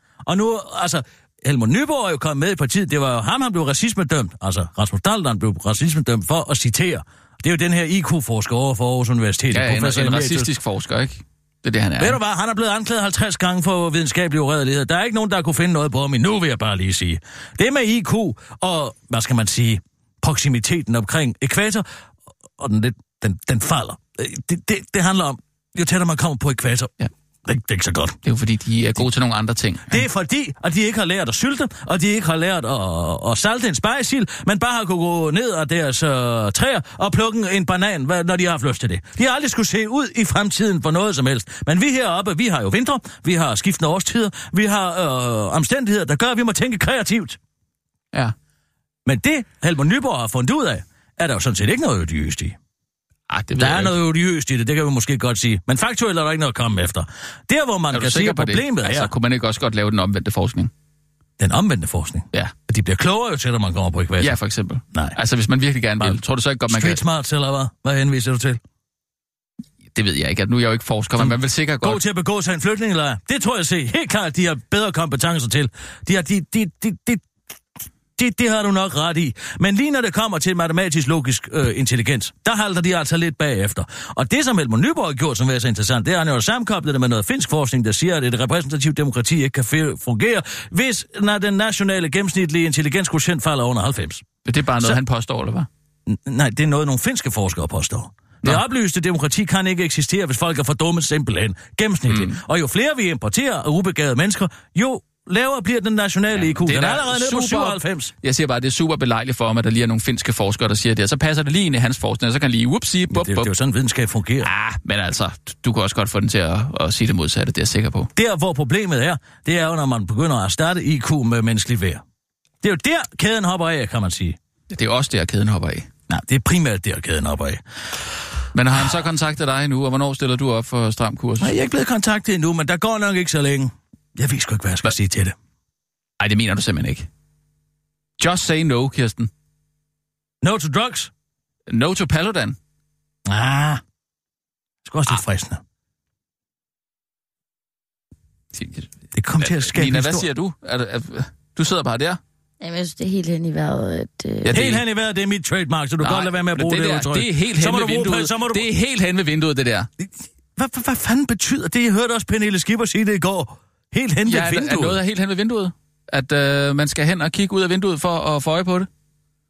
Og nu, altså, Helmut Nyborg er jo kommet med i partiet. Det var jo ham, han blev racismedømt. Altså, Rasmus Dahldan blev racismedømt for at citere. Det er jo den her IQ-forsker over for Aarhus Universitet. Ja, en, professor en emeritus. racistisk forsker, ikke? Det er det, han er. Ved du hvad, han er blevet anklaget 50 gange for videnskabelig uredelighed. Der er ikke nogen, der kunne finde noget på ham endnu, vil jeg bare lige sige. Det med IQ og, hvad skal man sige, proximiteten omkring ekvator, og den, lidt, den, den falder. Øh, Det, det, det handler om, jo tættere man kommer på ekvator, Ja. ja. det, det er ikke så godt. Det er jo fordi, de er gode til nogle andre ting. Det er fordi, at de ikke har lært at sylte, og de ikke har lært at, at salte en spejsild, men bare har kunne gå ned af deres øh, træer og plukke en banan, hvad- når de har haft lyst til det. De har aldrig skulle se ud i fremtiden for noget som helst. Men vi heroppe, vi har jo vinter, vi har skiftende årstider, vi har øh, omstændigheder, der gør, at vi må tænke kreativt. Ja. Men det, Helmut Nyborg har fundet ud af, er der jo sådan set ikke noget odiøst i. Ah, det ved Der jeg er ikke. noget odiøst i det, det kan vi måske godt sige. Men faktuelt er der ikke noget at komme efter. Der, hvor man Er du kan se sikker at på det? problemet er Altså, kunne man ikke også godt lave den omvendte forskning? den omvendte forskning. Ja. De bliver klogere jo tættere man kommer på ekvator. Ja, for eksempel. Nej. Altså, hvis man virkelig gerne vil, Bare- tror du så ikke godt, man Street kan... smarts, eller hvad? Hvad henviser du til? Det ved jeg ikke, at nu er jeg jo ikke forsker, men man vil sikkert God godt... til at begå sig i en flygtningelejr. Det tror jeg se. Helt klart, de har bedre kompetencer til. De har, de, de, de, de, det, det har du nok ret i. Men lige når det kommer til matematisk logisk øh, intelligens, der halter de altså lidt bagefter. Og det, som Helmut Nyborg har gjort, som er så interessant, det er, at han jo har sammenkoblet det med noget finsk forskning, der siger, at et repræsentativt demokrati ikke kan fe- fungere, hvis når den nationale gennemsnitlige intelligenskvotient falder under 90. Det er bare noget, Så- han påstår, eller hvad? N- Nej, det er noget, nogle finske forskere påstår. Det Nå. oplyste demokrati kan ikke eksistere, hvis folk er for dumme simpelthen. Gennemsnitligt. Mm. Og jo flere vi importerer af ubegavede mennesker, jo lavere bliver den nationale IQ. Den det er er da allerede nede på super- 97. Jeg siger bare, at det er super belejligt for ham, at der lige er nogle finske forskere, der siger det, og så passer det lige ind i hans forskning, og så kan han lige, whoopsie, Det, bup, det er bup. jo sådan, videnskab fungerer. Ah, men altså, du kan også godt få den til at, at sige det modsatte, det er jeg sikker på. Der, hvor problemet er, det er jo, når man begynder at starte IQ med menneskelig vær. Det er jo der, kæden hopper af, kan man sige. Det er også der, kæden hopper af. Nej, det er primært der, kæden hopper af. Men har han så kontaktet dig nu, og hvornår stiller du op for stram kurs? Nej, jeg er ikke blevet kontaktet endnu, men der går nok ikke så længe. Jeg ved sgu ikke, hvad jeg skal sige til det. Nej, det mener du simpelthen ikke. Just say no, Kirsten. No to drugs? No to Paludan. Ah, det er også Ah. lidt fristende. Det kom til at skabe Nina, en hvad stor... siger du? Er, er, er, du sidder bare der. Jamen, jeg synes, det er helt hen i vejret, at... Øh... Ja, det- Helt hen i vejret, det er mit trademark, så du kan godt lade være med at men bruge det, det der, udtryk. Det er helt så hen må ved du bruge, vinduet. Så må du... Det er helt hen ved vinduet, det der. Hvad, hvad, hvad fanden betyder det? Jeg hørte også Pernille Skipper sige det i går. Helt hen Ja, ved er, er vinduet. noget er helt hen ved vinduet? At øh, man skal hen og kigge ud af vinduet for at få øje på det?